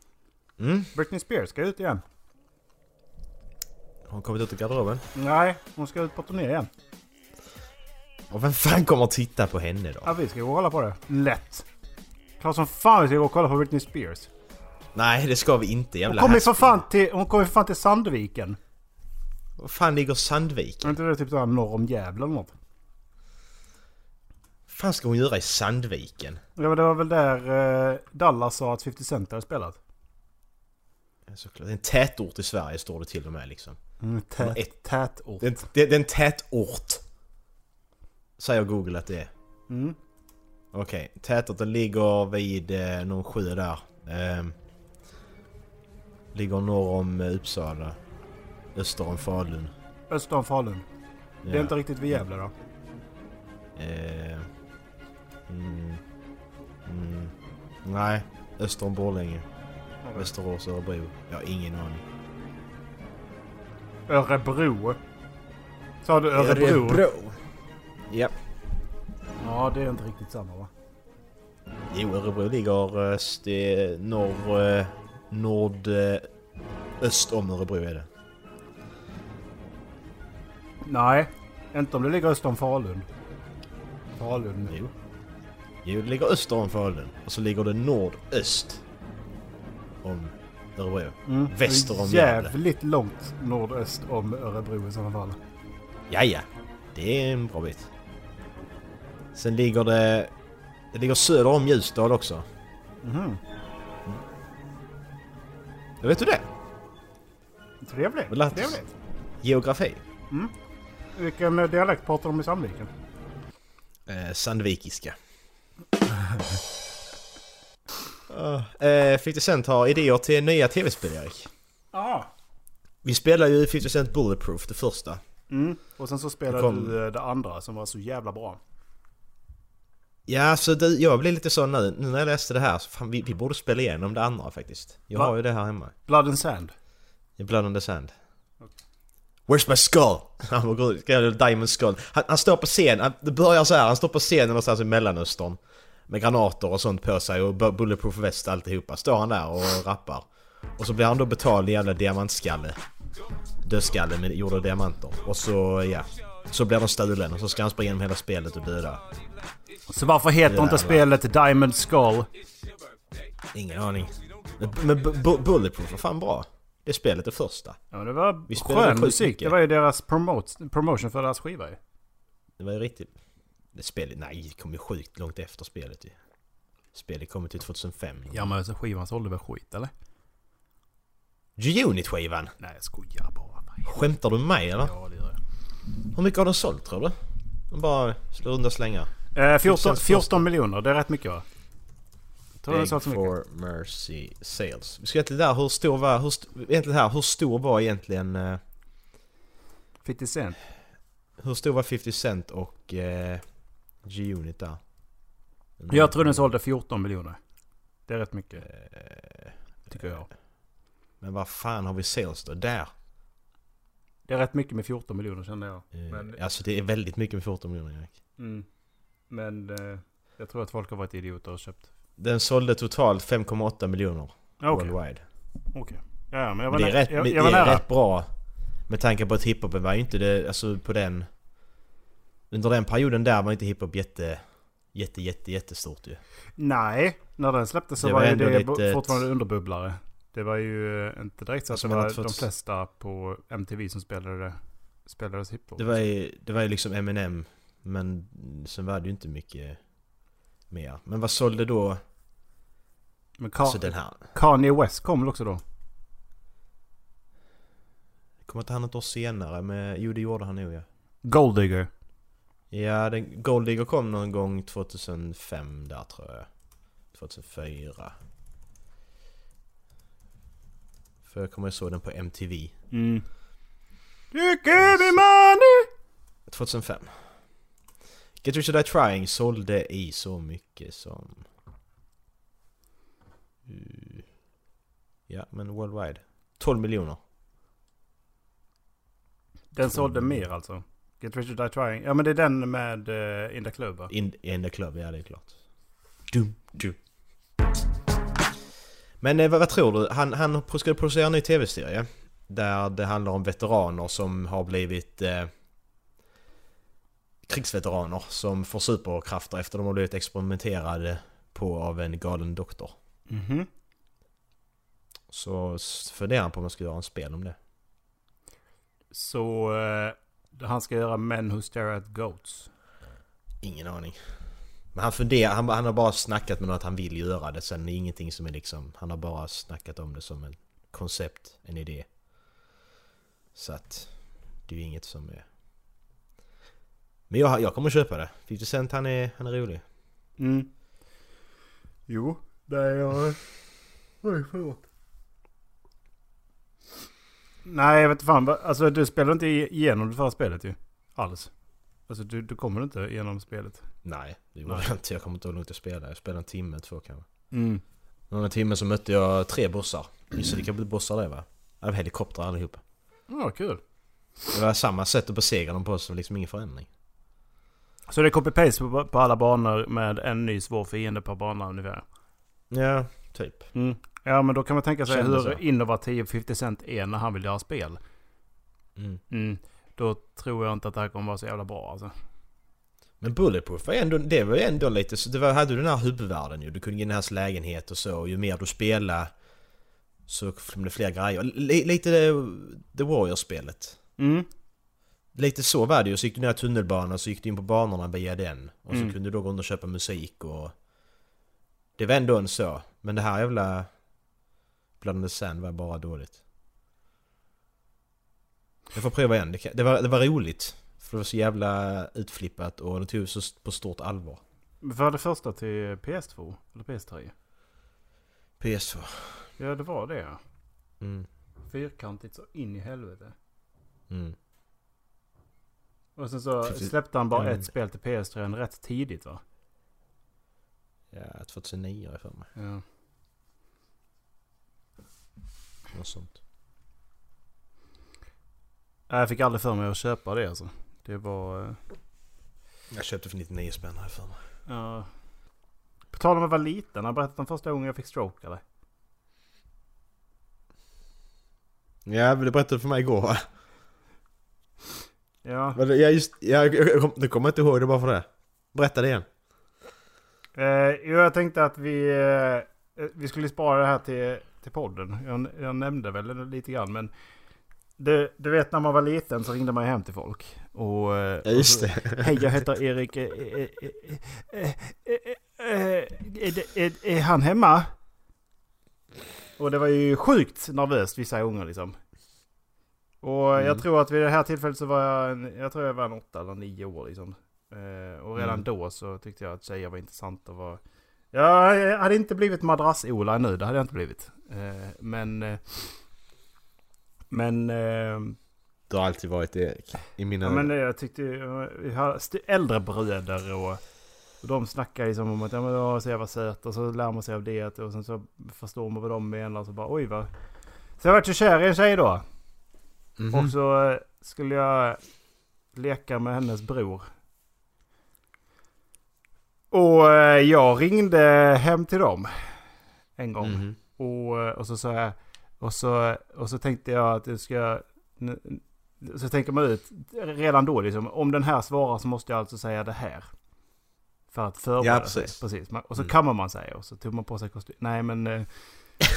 Mm. Britney Spears ska ut igen. Har hon kommit ut ur garderoben? Nej, hon ska ut på turné igen. Och vem fan kommer att titta på henne då? Ja, vi ska gå och kolla på det. Lätt. Klart som fan vi ska gå och kolla på Britney Spears. Nej, det ska vi inte. Hon Jävla kommer ju haspel. för fan till, hon kommer för fan till Sandviken. Var fan ligger Sandviken? Är inte det typ där norr om Gävle eller något? Vad fan ska hon göra i Sandviken? Ja, men det var väl där eh, Dallas sa att 50 Cent hade spelat. Ja, Såklart. Det är en tätort i Sverige står det till och med liksom. Mm, tät, Ett- tätort. Det är en, det, det är en tätort. Säger Google att det är. Mm. Okej, tätorten ligger vid eh, någon sjö där. Ehm, ligger norr om eh, Uppsala. Öster om Falun. Öster om Falun. Det Ja. är inte riktigt vid Gävle då. Eh, mm, mm, nej, öster om Borlänge. Västerås, Örebro. Jag har ingen aning. Örebro. Sa du Örebro? Ja. Ja, det är inte riktigt samma va? Jo, Örebro ligger eh, st- norr... eh, Nord... eh, Öst om Örebro är det. Nej, inte om det ligger öster om Falun. Falun nu. Jo. Jo, det ligger öster om Falun och så ligger det nordöst om Örebro. Hm? Väster om Gävle. Jävligt långt nordöst om Örebro i sådana fall. Ja, ja. Det är en bra bit. Sen ligger det... Det ligger söder om Ljusdal också. Mm. Jag vet du det? Trevligt. Väl att- Trevligt. Geografi. Vilken eh, dialekt pratar de i Sandviken? Eh, sandvikiska. Ah, eh, 50 Cent har idéer till nya tv-spel, Erik. Ja. Vi spelar ju 50 Cent Bulletproof, det första. Och sen så spelade Det kom- du eh, det andra som var så jävla bra. Ja, så det, jag blev lite sån nu, nu när jag läste det här, så fan, vi, vi borde spela igenom det andra faktiskt. Jag Va? har ju det här hemma. Blood and Sand. I Blood on the Sand. Where's my skull? Han går ut, kallar det Diamond skull. Han, han står på scen, han, det börjar så här, han står på scenen någonstans i Mellanöstern. Med granater och sånt på sig och bu- bulletproof väst och alltihopa. Står han där och rappar. Och så blir han då betald i jävla diamantskalle. Dödskalle med gjorda av diamanter. Och så, ja. Så blir de stulen och så ska han springa genom hela spelet och döda. Så varför heter Det inte där spelet Diamond Skull? Ingen aning. Men, men bu- bu- bulletproof var fan bra. Det spelet, det första. Ja, men det var Vi spelade skön sjukt musik. mycket. Det var ju deras promote, promotion för deras skiva ju. Det var ju riktigt... Det spelet, nej, det kom ju sjukt långt efter spelet ju. Spelet kom ut 2005. Ja men så skivan sålde väl skit eller? G-Unit-skivan! Nej jag skojar bara. Skämtar du med mig eller? Ja det gör jag. Hur mycket har den sålt tror du? De bara slår runda slängar. Eh, 14, Känns först. 14 miljoner, det är rätt mycket va? Jag Tror det är så Beg så mycket. for mercy sales. Vi ska egentligen där, hur stor var, hur, st- egentligen här, hur stor var egentligen, eh, 50 cent. Mm. hur stor var 50 Cent och eh, G-Unit där? Jag tror den sålde 14 miljoner. Det är rätt mycket. Eh, Tycker jag. Men vad fan har vi sales då? Där! Det är rätt mycket med 14 miljoner känner jag. Men, Eh, alltså det är väldigt mycket med 14 miljoner Erik. mm, men eh, jag tror att folk har varit idioter och köpt. Den sålde totalt 5,8 miljoner Ja, Okej. worldwide. okej. Ja, ja, men jag var, Ah, Men det är, nä- rätt, jag, men jag var det är nära. rätt bra. Med tanke på att hiphopen var ju inte det, alltså på den... Under den perioden där var inte hiphop jätte, jätte, jätte, jättestort ju. Nej, när den släpptes så Det var, var ju ändå det lite bo- ett- fortfarande underbubblare. Det var ju eh, inte direkt så att Alltså, det man var har inte de fått- flesta på MTV som spelade det. Spelades hiphop. Det var ju, det var ju liksom Eminem, men sen var det ju inte mycket mer. Men vad sålde då? Men Ka- Alltså den här. Kanye West kom väl också då? Kommer inte han ett år senare med... Jo det gjorde han nog ja. Golddigger. Ja, den, Gold Digger kom någon gång 2005 där tror jag. 2004. För jag kommer ihåg jag såg den på MTV. You give me money! 2005. Get Rich or Die Trying sålde i så mycket som... Eh, Ja, men worldwide. 12 miljoner. Den sålde mer alltså. Get Rich or Die Trying. Ja men det är den med uh, In the Club va? In, in the club, ja det är klart. Dum, dum. Men eh, vad, vad tror du? Han, han skulle producera en ny tv-serie. Där det handlar om veteraner som har blivit eh, krigsveteraner som får superkrafter efter de har blivit experimenterade på av en galen doktor. Mhm. Så s- funderar han på om man ska göra en spel om det. Så eh, han ska göra Men Who Stare At Goats. Ingen aning. Men han funderar, han, han har bara snackat med någon att han vill göra det. Sen är det ingenting som är liksom, han har bara snackat om det som en koncept, en idé. Så att det är ju inget som är... Men jag, jag kommer köpa det. 50 Cent han är, han är rolig. Mm. Jo, det är eh, jag... Oj, förlåt. Nej, jag vet inte fan. va- Alltså du spelar inte i- igenom det förra spelet ju. Alls. Alltså du, du kommer inte igenom spelet. Nej, det gjorde Nej. jag inte. Jag kommer inte ihåg hur långt jag spelade. Jag spelade en timme, två kanske. Mm. Någon timme så mötte jag tre bossar. Gissa vilka bossar det var? Det var helikoptrar allihopa. Ja, kul. Det var samma sätt att besegra dem på, så det var liksom ingen förändring. Så det är copy-paste på, på alla banor med en ny svår fiende per bana ungefär? Ja, typ. Ja, men då kan man tänka sig Känner hur så. innovativ 50 Cent är när han vill göra spel. Mm. Mm. Då tror jag inte att det här kommer vara så jävla bra alltså. Men Bulletproof var ändå, det var ju ändå lite så, det var, hade du den här huvudvärlden ju, du kunde gå in i hans lägenhet och så, och ju mer du spelade så kom det fler grejer. Li- lite det, The Warriors-spelet. Mm. Lite så var det ju, så gick du ner i tunnelbanan så gick du in på banorna via den. Och så kunde du då gå runt och köpa musik och... Det var ändå en så, men det här jävla... Bland the Sand var bara dåligt. Jag får pröva igen, det, kan, det, var, det var roligt. För det var så jävla utflippat och det tog så st- på stort allvar. Var det första till PS2? Eller PS3? PS2. Ja, det var det ja. Mm. Fyrkantigt så in i helvete. Mm. Och sen så Fy- fy- släppte han bara Mm. ett spel till PS3 rätt tidigt va? Ja, 2009 har jag för mig. Ja. Något sånt. Nej, Jag fick aldrig för mig att köpa det alltså. Det var... eh, Jag köpte för 99 spänn har jag för mig. Ja. På tal om att vara liten, har jag berättat om första gången jag fick stroke eller? Ja, men du berättade för mig igår va? Ja. Var det- Ja, just, ja, jag, jag, kom- nu kommer jag inte ihåg det bara för det. Berätta det igen. Eh, jo, jag tänkte att vi, eh, vi skulle spara det här till, till podden. Jag, jag nämnde väl det lite grann, men du, du vet när man var liten så ringde man ju hem till folk. Och, eh, Ja, och just så, det. Hej, jag heter Erik. Eh, eh, eh, eh, eh, eh, eh, Är, det- är, är han hemma? Och det var ju sjukt nervöst vissa gånger liksom. Och Mm. jag tror att vid det här tillfället så var jag, en, jag tror jag var en åtta eller nio år liksom. Eh, och redan Mm. då så tyckte jag att tjejer var intressant och var... Ja, Jag hade inte blivit madrass-Ola nu, det hade jag inte blivit. Eh, men... eh, Men... Eh, Du har alltid varit Erik. I mina Ja, ögon. men eh, jag tyckte ju, eh, vi har st- äldre bröder och, och de snackar liksom om att ja, men, jag är så jävla söt och så lär man sig av det och sen så förstår man vad de menar och så bara oj vad. Så jag vart ju kär i en tjej då Mhm. och så eh, skulle jag leka med hennes bror. Och eh, jag ringde hem till dem en gång. Mhm. Och, och så sa jag, och så, och så tänkte jag att jag ska, n- så tänker man ut redan då liksom, om den här svarar så måste jag alltså säga det här. För att förbereda Ja, precis. sig. Precis. Man- Och så Mm. kammar man sig och så tog man på sig kostym. Nej men, eh,